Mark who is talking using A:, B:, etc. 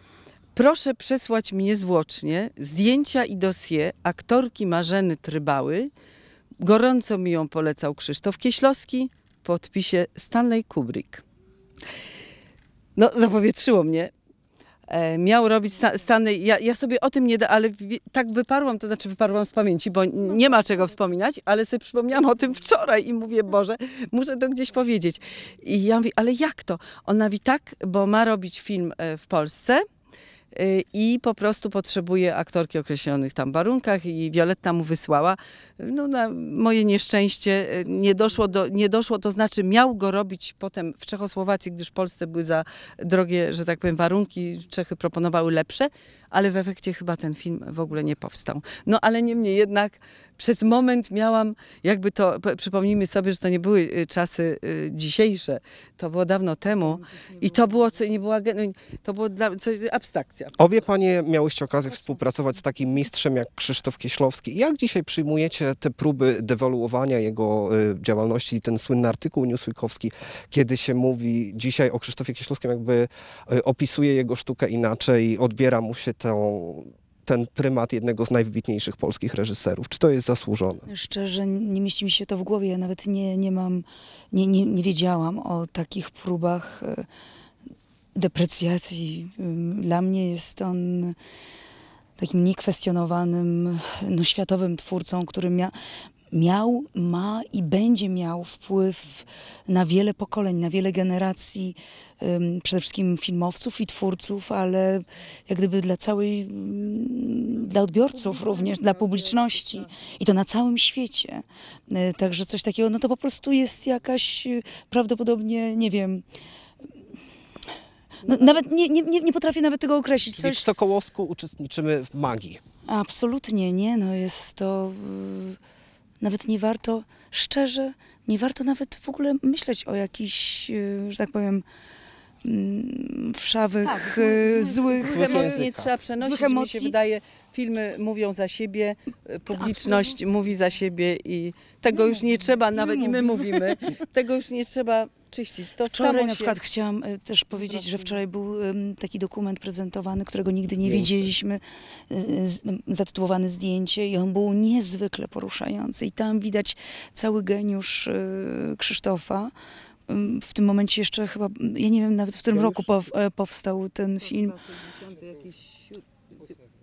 A: Proszę przesłać mi niezwłocznie zdjęcia i dosie aktorki Marzeny Trybały. Gorąco mi ją polecał Krzysztof Kieślowski w podpisie Stanley Kubrick. No, zapowietrzyło mnie. E, miał robić Sta- Stanley, ja, ja sobie o tym nie da, ale tak wyparłam, to znaczy wyparłam z pamięci, bo nie ma czego wspominać, ale sobie przypomniałam o tym wczoraj i mówię, Boże, muszę to gdzieś powiedzieć. I ja mówię, ale jak to? Ona mówi tak, bo ma robić film e, w Polsce, i po prostu potrzebuje aktorki określonych tam warunkach i Violetta mu wysłała. No na moje nieszczęście y, nie doszło, do, nie doszło, to znaczy miał go robić potem w Czechosłowacji, gdyż w Polsce były za drogie, że tak powiem, warunki, Czechy proponowały lepsze, ale w efekcie chyba ten film w ogóle nie powstał. No ale niemniej jednak przez moment miałam, jakby to, przypomnijmy sobie, że to nie były y, czasy y, dzisiejsze, to było dawno temu i to było, co nie była, no, to było dla, coś, abstrakcja.
B: Obie panie miałyście okazję współpracować z takim mistrzem jak Krzysztof Kieślowski. Jak dzisiaj przyjmujecie te próby dewaluowania jego y, działalności, ten słynny artykuł newsweekowski, kiedy się mówi dzisiaj o Krzysztofie Kieślowskim, jakby y, opisuje jego sztukę inaczej, odbiera mu się tą, ten prymat jednego z najwybitniejszych polskich reżyserów. Czy to jest zasłużone?
C: Szczerze, nie mieści mi się to w głowie. Ja nawet nie, nie mam, nie, nie, nie wiedziałam o takich próbach e, deprecjacji. Dla mnie jest on takim niekwestionowanym, no, światowym twórcą, który mia, miał, ma i będzie miał wpływ na wiele pokoleń, na wiele generacji, przede wszystkim filmowców i twórców, ale jak gdyby dla całej, dla odbiorców również, dla publiczności i to na całym świecie. Y, Także coś takiego, no to po prostu jest jakaś y, prawdopodobnie, nie wiem, no, nawet nie, nie, nie nie potrafię nawet tego określić.
B: Czyli w
C: Coś,
B: Sokołowsku uczestniczymy w magii.
C: Absolutnie nie, no jest to y, nawet nie warto, szczerze, nie warto nawet w ogóle myśleć o jakichś, y, że tak powiem, mm, wszawych, y, złych,
A: Złych
B: Złych
A: emocji nie trzeba przenosić,
C: Złych
A: mi się
C: emocji.
A: wydaje. Filmy mówią za siebie, publiczność mówi za siebie i tego już nie trzeba, nawet i my mówimy, tego już nie trzeba czyścić. To
C: Wczoraj na
A: się-
C: przykład chciałam y, też powiedzieć, że wczoraj był taki dokument prezentowany, którego nigdy nie
B: Zdjęcie.
C: widzieliśmy, m, zatytułowany Zdjęcie i on był niezwykle poruszający i tam widać cały geniusz y, Krzysztofa. W tym momencie jeszcze chyba, ja nie wiem nawet w którym roku pow, e, powstał ten film. 60.